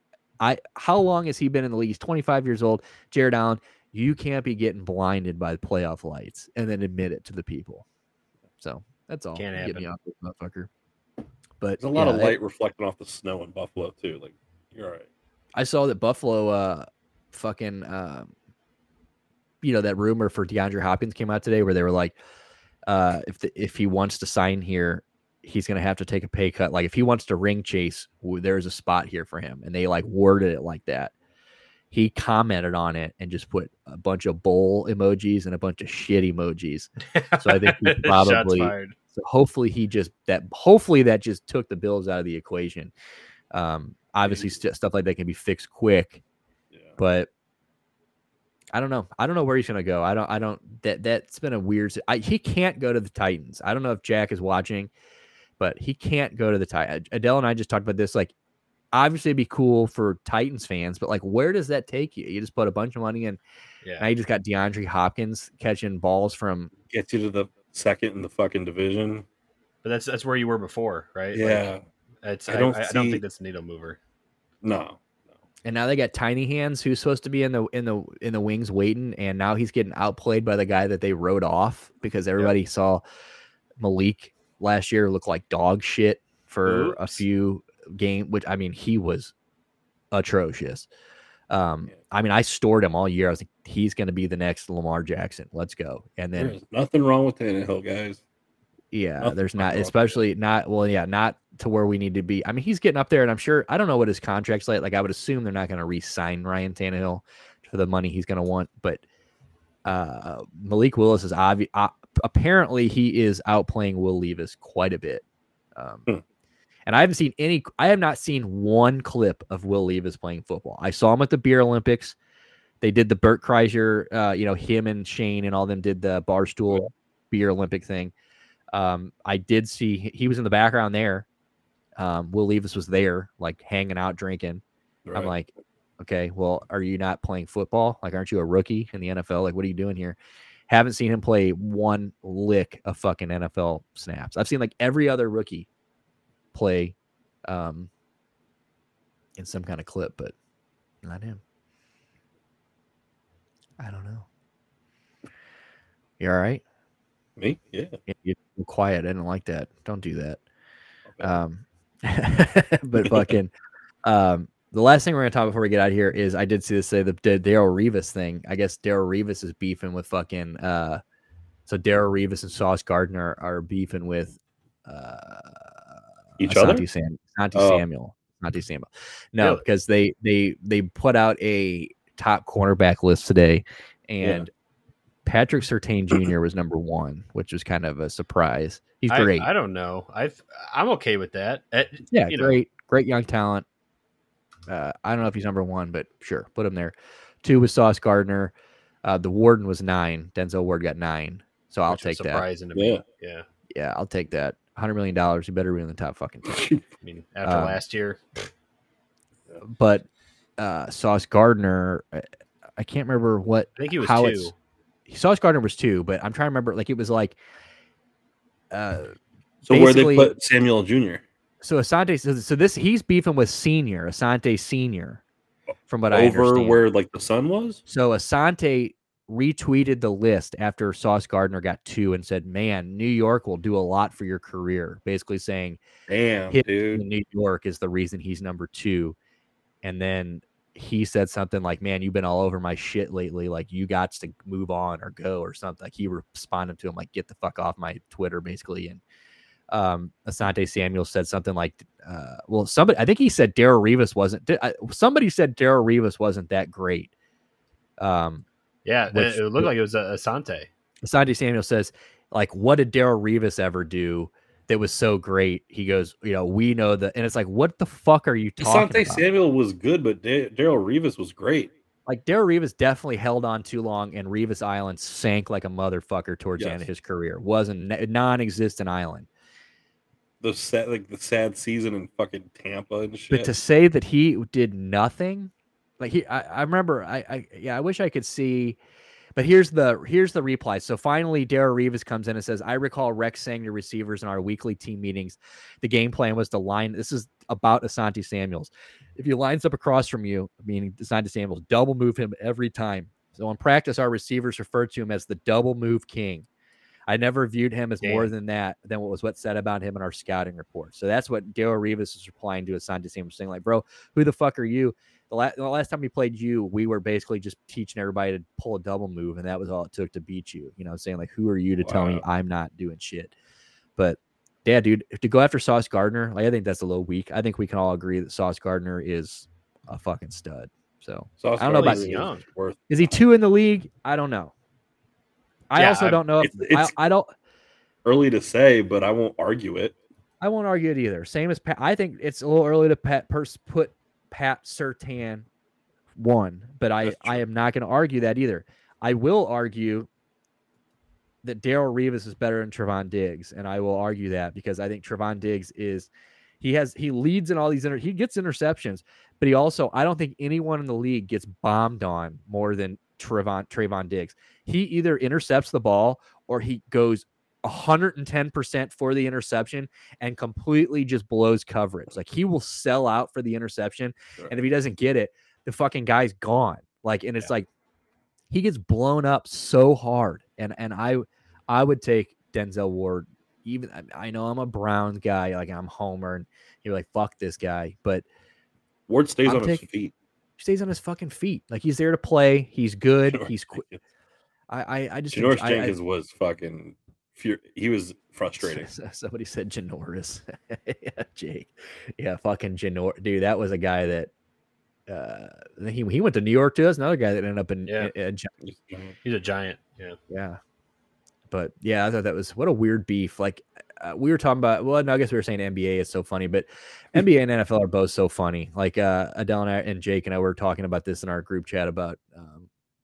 I how long has he been in the league? He's 25 years old. Jarrett Allen. You can't be getting blinded by the playoff lights and then admit it to the people. So that's all. Can't Get me off this motherfucker. But There's a lot yeah, of I- light reflecting off the snow in Buffalo too. Like you're all right. I saw that Buffalo, uh, fucking, um, you know, that rumor for DeAndre Hopkins came out today where they were like, uh, if the, if he wants to sign here, he's gonna have to take a pay cut. Like if he wants to ring chase, there's a spot here for him, and they like worded it like that. He commented on it and just put a bunch of bowl emojis and a bunch of shit emojis. So I think he Shots probably- fired. So hopefully he just that hopefully that just took the Bills out of the equation. Um, obviously st- stuff like that can be fixed quick, Yeah. but I don't know. I don't know where he's gonna go. I don't. I don't. That that's been a weird. I, he can't go to the Titans. I don't know if Jack is watching, but he can't go to the Titans. Adele and I just talked about this. Like, obviously, it'd be cool for Titans fans, but like, where does that take you? You just put a bunch of money in. Now Yeah. you just got DeAndre Hopkins catching balls from. Get you to the second in the fucking division. But that's that's where you were before, right? Like, Yeah. it's, I I, don't I, I don't think that's a needle mover. No. And now they got Tiny Hands, who's supposed to be in the in the in the wings waiting, and now he's getting outplayed by the guy that they rode off because everybody saw Malik last year look like dog shit for a few game. Which I mean, he was atrocious. Um, Yeah. I mean, I stored him all year. I was like, he's going to be the next Lamar Jackson. Let's go. And then There's nothing wrong with Tannehill, guys. yeah, Nothing there's not, especially not well, yeah, not to where we need to be. I mean, he's getting up there, and I'm sure I don't know what his contract's like. Like, I would assume they're not going to re-sign Ryan Tannehill for the money he's going to want, but uh, Malik Willis is obvious. Uh, apparently, he is outplaying Will Levis quite a bit. Um, Hmm. And I haven't seen any. I have not seen one clip of Will Levis playing football. I saw him at the Beer Olympics. They did the Bert Kreischer, uh, you know, him and Shane and all them did the barstool beer Olympic thing. Um, I did see he- was in the background there. Um, Will Levis was there, like hanging out, drinking. I'm like, okay, well, are you not playing football? Like, aren't you a rookie in the NFL? Like, what are you doing here? Haven't seen him play one lick of fucking NFL snaps. I've seen like every other rookie play um, in some kind of clip, but not him. I don't know. You all right? Me? Yeah. Yeah, you you're quiet. I didn't like that. Don't do that. Um, but fucking, um, the last thing we're gonna talk before we get out of here is I did see this say the, the Darrelle Revis thing. I guess Darrelle Revis is beefing with fucking. Uh, so Darrelle Revis and Sauce Gardner are beefing with uh, Each Asante other? Sam, Asante Oh. Samuel, Asante Samuel. No, Really? because they they they put out a top cornerback list today, Yeah. and Patrick Surtain Jr. was number one, which was kind of a surprise. He's I, great. I don't know. I I'm okay with that. Eh, Yeah, you know. great, great young talent. Uh, I don't know if he's number one, but sure, put him there. Two was Sauce Gardner. Uh, the Warden was nine. Denzel Ward got nine. So I'll which take that. surprising to me. Yeah. Yeah. Yeah, I'll take that. Hundred million dollars. You better be in the top fucking ten. I mean, after Um, last year, but uh, Sauce Gardner, I, I can't remember what. I think he was how two. it's- Sauce Gardner was two, but I'm trying to remember. Like it was like. Uh, so where they put Samuel Jr. so Asante, so, so this he's beefing with Senior Asante Senior, from what I over where like the sun was? So Asante retweeted the list after Sauce Gardner got two and said, "Man, New York will do a lot for your career." Basically saying Damn, dude. New York is the reason he's number two. And then he said something like, "Man, you've been all over my shit lately. Like you got to move on or go or something." Like he responded to him like, "Get the fuck off my Twitter," basically. And um, Asante Samuel said something like, uh, "Well, somebody, I think he said Darrelle Revis wasn't. I- Somebody said Darrelle Revis wasn't that great." Um, Yeah, it- which- it looked like it was uh, Asante. Asante Samuel says, like, what did Darrelle Revis ever do that was so great? He goes, you know, we know that, and it's like, what the fuck are you talking about? Asante about? Samuel was good, but Da- Darrelle Revis was great. like Darrelle Revis definitely held on too long, and Revis Island sank like a motherfucker towards the end of his career. Wasn't a non-existent island. The sad, like the sad season in fucking Tampa and shit. But to say that he did nothing, like he, I, I remember, I, I, yeah, I wish I could see. But here's the here's the reply. So finally, Darrelle Revis comes in and says, "I recall Rex saying to receivers in our weekly team meetings, the game plan was to line. This is about Asante Samuels. If he lines up across from you, meaning Asante Samuels, double move him every time. So in practice, our receivers referred to him as the double move king. I never viewed him as more than that than what was what said about him in our scouting report. So that's what Darrelle Revis is replying to Asante Samuel saying, like, bro, who the fuck are you? The, la- the last time we played you, we were basically just teaching everybody to pull a double move, and that was all it took to beat you. You know, saying like, who are you to tell me I'm not doing shit? But yeah, dude, to go after Sauce Gardner, like I think that's a little weak. I think we can all agree that Sauce Gardner is a fucking stud. So Sauce I don't know about- Gardner is Young. Worth is he two in the league? I don't know. I Yeah, also don't know. If, it's- it's- I, I don't. early to say, but I won't argue it. I won't argue it either. Same as Pat. I think it's a little early to pat, pers- put Pat Surtain one, but I I am not going to argue that either. I will argue that Darrelle Revis is better than Trevon Diggs, and I will argue that because I think Trevon Diggs is he has he leads in all these inter- he gets interceptions, but he also I don't think anyone in the league gets bombed on more than Trevon Trayvon Diggs. He either intercepts the ball or he goes 110% for the interception and completely just blows coverage. Like he will sell out for the interception. And if he doesn't get it, the fucking guy's gone. Like, and it's like he gets blown up so hard. And and I I would take Denzel Ward. Even I- I know I'm a Browns guy, like I'm Homer, and you're like, fuck this guy. But Ward stays I'm on his feet. He stays on his fucking feet. Like he's there to play. He's good. Janoris He's quick. I I, I just Janoris I- I- Jenkins was fucking. Fur- he was frustrating. Somebody said Janoris. yeah, Jake. Yeah, fucking Janor. Dude, that was a guy that uh he, he went to New York too. That's another guy that ended up in, Yeah. in- in Gi- He's a giant. Yeah. yeah. But yeah, I thought that was what a weird beef. Like uh, we were talking about. Well, no, I guess we were saying NBA is so funny, but NBA and NFL are both so funny. Like uh, Adele and, I, and Jake and I were talking about this in our group chat about um,